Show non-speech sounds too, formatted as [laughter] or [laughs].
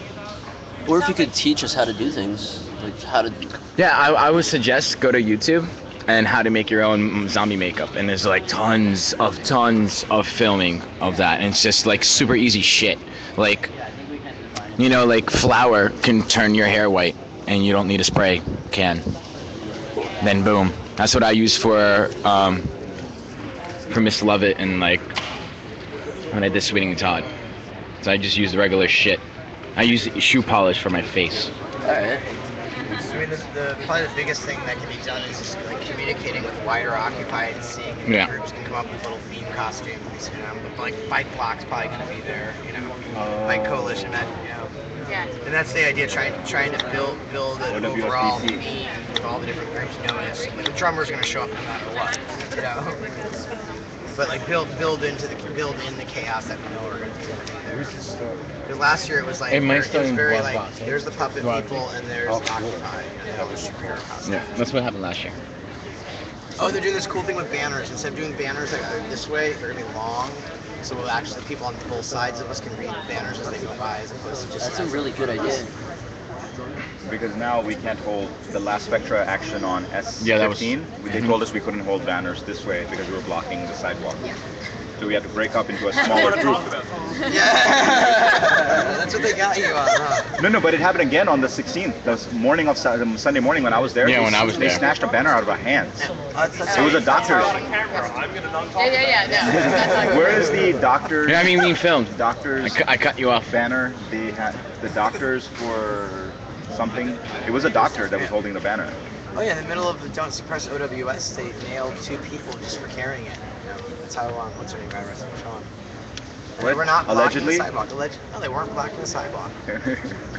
Or if you could teach us how to do things, like how to. Yeah, I, I would suggest go to YouTube and how to make your own zombie makeup, and there's like tons of tons of filming of that, and it's just like super easy shit. Like, you know, like flour can turn your hair white, and you don't need a spray can. Then boom, that's what I use for um, for Miss Lovett and like when I did Sweeney Todd. So I just use the regular shit. I use shoe polish for my face. Alright. I mean, the, the probably the biggest thing that can be done is just like communicating with wider occupied and seeing if Yeah. groups can come up with little theme costumes. You know, but, like bike block's probably gonna be there. You know, bike coalition. That you know, Yeah. and that's the idea. Trying trying to build build an Or WSBC. overall theme with all the different groups notice. Like the drummer's gonna show up no matter what. You know. [laughs] But like build build into the build in the chaos that we know we're gonna be there. The last year it was like Hey, very, mine's it was still very in like box, there's the puppet Right. people and there's oh, Occupy and that was superhero costumes. Yeah, that's what happened last year. Oh, they're doing this cool thing with banners. Instead of doing banners like this way, they're gonna be long. So we'll actually people on both sides of us can read banners as they go by, as opposed to just. That's a really good idea. Because now we can't hold the last Spectra action on S15. Yeah, that was- They Mhm. told us we couldn't hold banners this way because we were blocking the sidewalk. Yeah. So we had to break up into a [laughs] smaller group. [laughs] Yeah, that's what they got you on, huh? No, no, but it happened again on the 16th, the morning of um, Sunday morning when I was there. Yeah, they, when I was they there. snatched a banner out of our hands. That's- It was a doctor's. Yeah, yeah, yeah. No, that's [laughs] Where is the doctor's? Yeah, I mean, being filmed. I, doctor's cu- I cut you off. banner? They had the doctors for something. It was a doctor that was holding the banner. Oh yeah, in the middle of the Don't Suppress OWS, they nailed two people just for carrying it. You know, that's how um, what's her name got arrested. Sean. They were not Allegedly? blocking Allegedly? the sidewalk. Alleg- no, they weren't blocking the sidewalk.